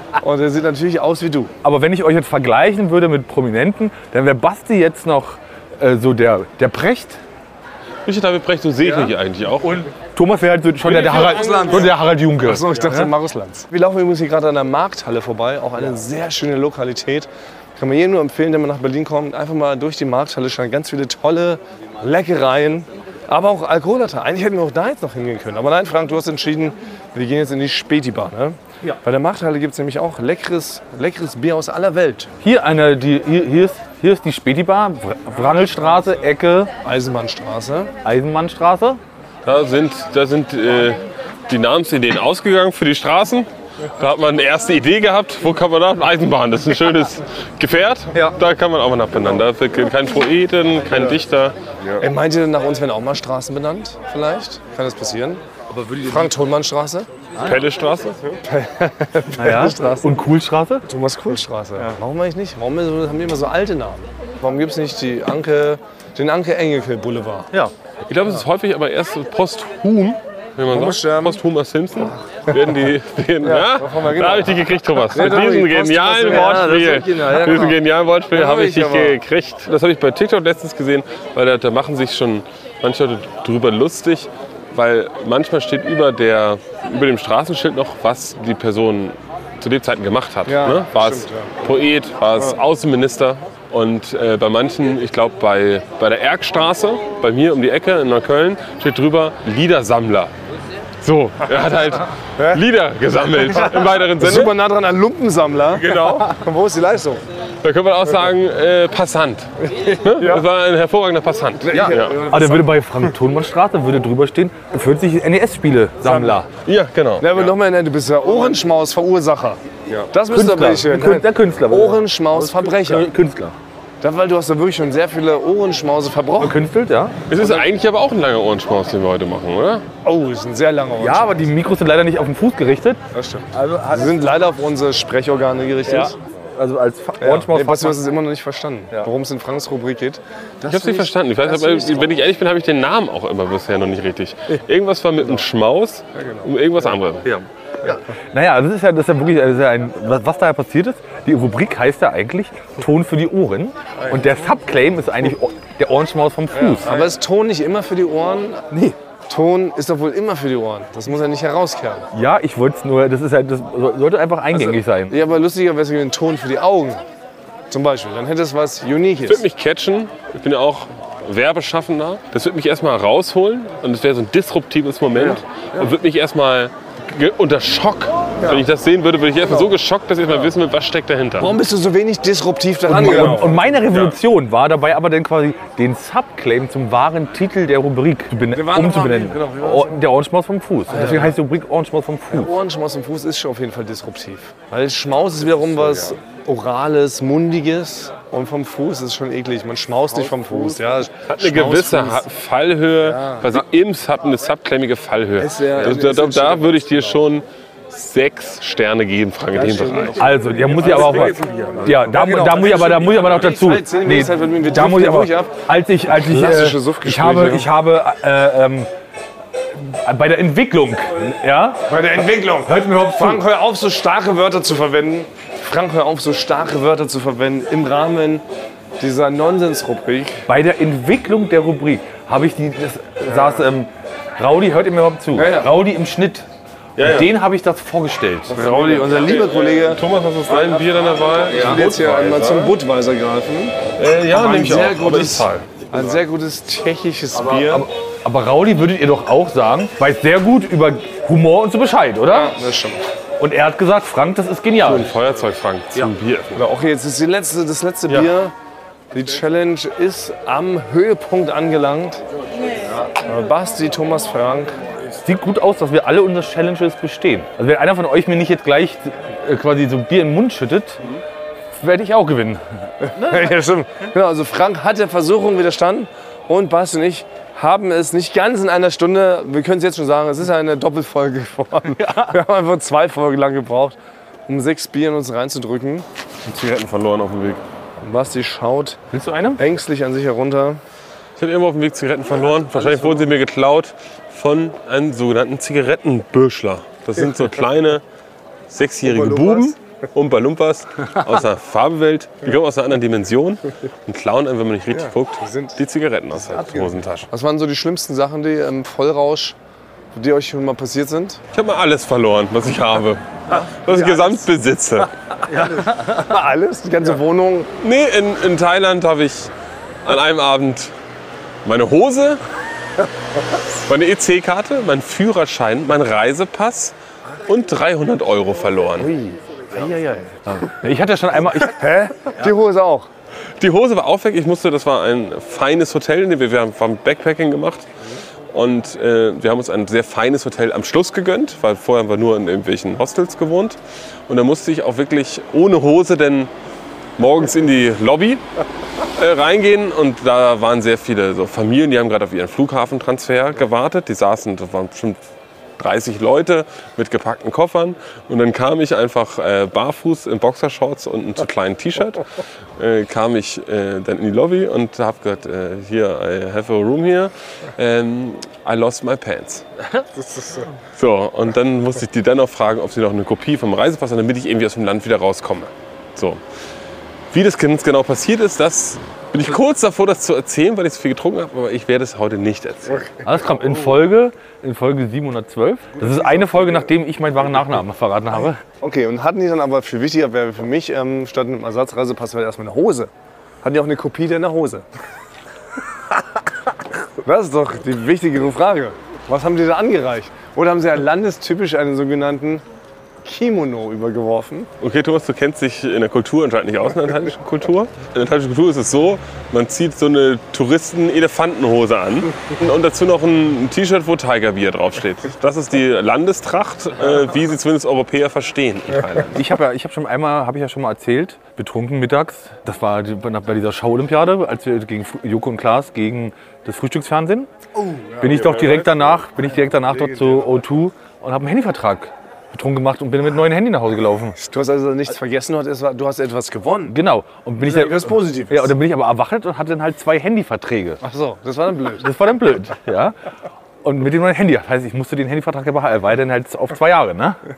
Und er sieht natürlich aus wie du. Aber wenn ich euch jetzt vergleichen würde mit Prominenten, dann wäre Basti jetzt noch äh, so der, der Precht. Richard David Brecht, so sehe ich mich eigentlich auch. Thomas wäre halt so schon der, der, Harald, schon der Harald Junke. So, ich dachte, Markus Lanz. Wir laufen übrigens hier gerade an der Markthalle vorbei, auch eine sehr schöne Lokalität. Kann man jedem nur empfehlen, wenn man nach Berlin kommt, einfach mal durch die Markthalle schauen. Ganz viele tolle Leckereien, aber auch Alkoholata. Eigentlich hätten wir auch da jetzt noch hingehen können. Aber nein, Frank, du hast entschieden, wir gehen jetzt in die Späti-Bar. Ne? Ja. Bei der Markthalle gibt es nämlich auch leckeres, leckeres Bier aus aller Welt. Hier, eine, die, hier, hier, ist, hier ist die Spätibar, Wr- Wrangelstraße, Ecke, Eisenbahnstraße. Eisenmannstraße. Da sind, da sind äh, die Namensideen ausgegangen für die Straßen. Da hat man eine erste Idee gehabt. Wo kann man da? Eisenbahn, das ist ein schönes Gefährt. Ja. Da kann man auch mal nachbenennen. Da wird kein Poeten, kein Dichter. Ey, meint ihr, nach uns werden auch mal Straßen benannt? Vielleicht? Kann das passieren? Frank-Thonmann-Straße? Pellestraße. Naja. Und Kuhlstraße. Thomas Kuhlstraße. Warum eigentlich nicht? Warum so- haben die immer so alte Namen? Warum gibt es nicht die Anke, den Anke Engelke Boulevard? Ja. Ich glaube, es ist häufig aber erst so posthum, wenn man Muss sagt, sterben. posthumer Simpson, werden die, werden, ja, haben wir genau. da habe ich die gekriegt, Thomas. Ja, Mit doch, diesem die Post- genialen Ja, das ist Wortspiel, original, ja, mit diesem genau. genialen Wortspiel Ja, habe ich ich dich aber. gekriegt. Das habe ich bei TikTok letztens gesehen, weil da, da machen sich schon manche Leute drüber lustig, weil manchmal steht über, der, über dem Straßenschild noch, was die Person zu Lebzeiten gemacht hat. Ja, ne? War stimmt, es Poet, war es Außenminister. Und äh, bei manchen, ich glaube bei, bei der Erkstraße, bei mir um die Ecke in Neukölln, steht drüber Liedersammler. So, er hat halt Lieder gesammelt im weiteren Sinne. Super nah dran an Lumpensammler. Genau. Und wo ist die Leistung? Da könnte man auch sagen, äh, Passant. Ne? Das war ein hervorragender Passant. Ja, ja. Aber Ah, der würde bei Frank-Thunmann-Straße würde drüber stehen, 40 NES-Spiele-Sammler. ja genau. Ja, aber nochmal, nein, du bist ja Ohrenschmaus-Verursacher. Das bist du Künstler. welche. Ein Kün- der Künstler war das. Ohrenschmaus-Verbrecher. Künstler. Da, weil du hast da wirklich schon sehr viele Ohrenschmause verbrochen. Künstelt, ja. Es ist eigentlich aber auch ein langer Ohrenschmaus, den wir heute machen, oder? Oh, ist ein sehr langer Ohrenschmaus. Ja, aber die Mikros sind leider nicht auf den Fuß gerichtet. das stimmt. Sie sind leider auf unsere Sprechorgane gerichtet. Also als Fa- Ja. Nee, Ohrenschmaus. Basti, du hast es immer noch nicht verstanden, worum es in Franks Rubrik geht. Ich hab's nicht verstanden. Ich weiß, das aber, find ich wenn ich ehrlich bin, habe ich den Namen auch immer bisher noch nicht richtig. Irgendwas war mit einem Schmaus und irgendwas anderes. naja, also das ist ja, das ist ja wirklich das ist ja ein, was, was da ja passiert ist. Die Rubrik heißt ja eigentlich Ton für die Ohren. Und der Subclaim ist eigentlich Ohr- der Ohrenschmaus vom Fuß. Aber ist Ton nicht immer für die Ohren? Nee. Ton ist doch wohl immer für die Ohren. Das muss ja nicht herauskehren. Ja, ich wollte es nur, das ist halt, das so- sollte einfach eingängig sein. Ja, aber lustiger wäre es den Ton für die Augen. Zum Beispiel. Dann hätte es was Wird Uniques. mich catchen. Ich bin ja auch Werbeschaffender. Das wird mich erstmal rausholen und das wäre so ein disruptives Moment und wird mich erstmal ge- unter Schock. Wenn ich das sehen würde, würde ich erstmal so geschockt, dass ich erstmal wissen will, was steckt dahinter. Warum bist du so wenig disruptiv daran Und, Genau. gegangen? und meine Revolution war dabei aber dann quasi den Subclaim zum wahren Titel der Rubrik zu ben- umzubenennen. genau, Ohr- der Ohrenschmaus vom Fuß. Und deswegen heißt die Rubrik Ohrenschmaus vom Fuß. Ohrenschmaus im Fuß ist schon auf jeden Fall disruptiv. Weil Schmaus ist wiederum was Orales, Mundiges. Und vom Fuß ist schon eklig. Man schmaust nicht vom Fuß. Ja, Hat eine gewisse Schmausfuß. ha Fallhöhe, quasi im Sub eine subclaimige Fallhöhe. Ist ja- also, da, ist da, ein da würde ich dir schon sechs Sterne geben, Frank, in dem Bereich. Also, da muss ich aber auch was. Ja, da, genau, mu- da muss ich aber, da muss ich aber noch dazu. Zeit, zehn Minuten Zeit, wir driften da muss ich aber. durch ab. Als ich, als ich, Klassische äh, ich Suffgespräche, habe, ja. ich habe äh, ähm, bei der Entwicklung, ja, Bei der Entwicklung. hört mir überhaupt zu. Frank, hör auf, so starke Wörter zu verwenden. Frank, hör auf, so starke Wörter zu verwenden im Rahmen dieser Nonsens-Rubrik. Bei der Entwicklung der Rubrik habe ich die, das saß, ähm, Raudi, hört ihr mir überhaupt zu? ja. Raudi im Schnitt. ja. Den habe ich das vorgestellt. Raudi, unser lieber Kollege, Thomas, hast du ein Bier deiner Wahl? will jetzt hier einmal zum Budweiser greifen. Äh, ja, nehme Ein ich sehr, auch. Aber ich gutes, zahl. ein sehr gutes tschechisches Bier. Aber Raudi würdet ihr doch auch sagen, weiß sehr gut über Humor und so Bescheid, oder? Das stimmt. Und er hat gesagt, Frank, das ist Ein genial. Feuerzeug, Frank, zum Bier. Aber auch jetzt ist die letzte, das letzte Bier. Die Challenge ist am Höhepunkt angelangt. Äh, Basti, Thomas, Frank. Sieht gut aus, dass wir alle unsere Challenges bestehen. Also wenn einer von euch mir nicht jetzt gleich äh, quasi so Bier in den Mund schüttet, werde ich auch gewinnen. Ja, stimmt. Genau, also Frank hat der Versuchung widerstanden und Basti und ich haben es nicht ganz in einer Stunde, wir können es jetzt schon sagen, es ist eine Doppelfolge geworden. Wir haben einfach zwei Folgen lang gebraucht, um sechs Bier in uns reinzudrücken. Zigaretten verloren auf dem Weg. Basti schaut Willst du eine? ängstlich an sich herunter. Ich habe irgendwo auf dem Weg Zigaretten verloren. Wahrscheinlich wurden sie mir geklaut von einem sogenannten Zigarettenbüschler. Das sind so kleine sechsjährige Buben, Umpa-Lumpas aus der Farbewelt. Die kommen aus einer anderen Dimension und klauen einem, wenn man nicht richtig guckt, die Zigaretten aus der Hosentasche. Was waren so die schlimmsten Sachen, die im Vollrausch, die euch schon mal passiert sind? Ich habe mal alles verloren, was ich habe. Was ich gesamt besitze. Alles? Die ganze Wohnung? Nee, in, in Thailand habe ich an einem Abend meine Hose, meine E EC-Karte, meinen Führerschein, meinen Reisepass und 300 Euro Äh, verloren. Ich hatte schon einmal, ich, Die Hose auch. Die Hose war auch weg. Ich musste, das war ein feines Hotel, in dem wir, wir haben- wir haben Backpacking gemacht. Und äh, wir haben uns ein sehr feines Hotel am Schluss gegönnt, weil vorher haben wir nur in irgendwelchen Hostels gewohnt. Und da musste ich auch wirklich ohne Hose denn morgens in die Lobby äh, reingehen und da waren sehr viele so Familien, die haben gerade auf ihren Flughafentransfer gewartet. Die saßen, da waren bestimmt 30 Leute mit gepackten Koffern und dann kam ich einfach äh, barfuß in Boxershorts und einem zu kleinen T-Shirt, äh, kam ich äh, dann in die Lobby und habe gesagt, äh, hier, I have a room here, ähm, I lost my pants. So, und dann musste ich die dann noch fragen, ob sie noch eine Kopie vom Reisepass haben, damit ich irgendwie aus dem Land wieder rauskomme. So. Wie das ganz genau passiert ist, das bin ich kurz davor, das zu erzählen, weil ich so viel getrunken habe, aber ich werde es heute nicht erzählen. Alles kommt in Folge, in Folge 712. Das ist eine Folge, nachdem ich meinen wahren Nachnamen noch verraten habe. Okay, und hatten die dann aber, viel wichtiger wäre für mich, ähm, statt einem Ersatzreisepass wäre erstmal eine Hose. Hatten die auch eine Kopie deiner Hose? das ist doch die wichtigere Frage. Was haben die da angereicht? Oder haben sie ja landestypisch einen sogenannten Kimono übergeworfen? Okay, Thomas, du kennst dich in der Kultur anscheinend nicht aus, in der thailändischen Kultur. In der thailändischen Kultur ist es so, man zieht so eine Touristen-Elefantenhose an und dazu noch ein T-Shirt, wo Tiger Bier draufsteht. Das ist die Landestracht, äh, wie sie zumindest Europäer verstehen in Thailand. Ich habe ja, ich habe schon einmal, habe ich ja schon mal erzählt, betrunken mittags. Das war die- bei dieser Schau-Olympiade, als wir gegen Fr- Joko und Klaas gegen das Frühstücksfernsehen. bin ich doch direkt danach, bin ich direkt danach dort zu O2 und habe einen Handyvertrag betrunken gemacht und bin mit neuen Handy nach Hause gelaufen. Du hast also nichts vergessen, du hast etwas- du hast etwas gewonnen. Genau. Und bin ich ja, etwas Positives. Ja, und dann bin ich aber erwacht und hatte dann halt zwei Handyverträge. Ach so, das war dann blöd. Das war dann blöd, ja. Und mit dem neuen Handy. Das heißt, ich musste den Handyvertrag ja behalten, erweitern halt auf zwei Jahre, ne?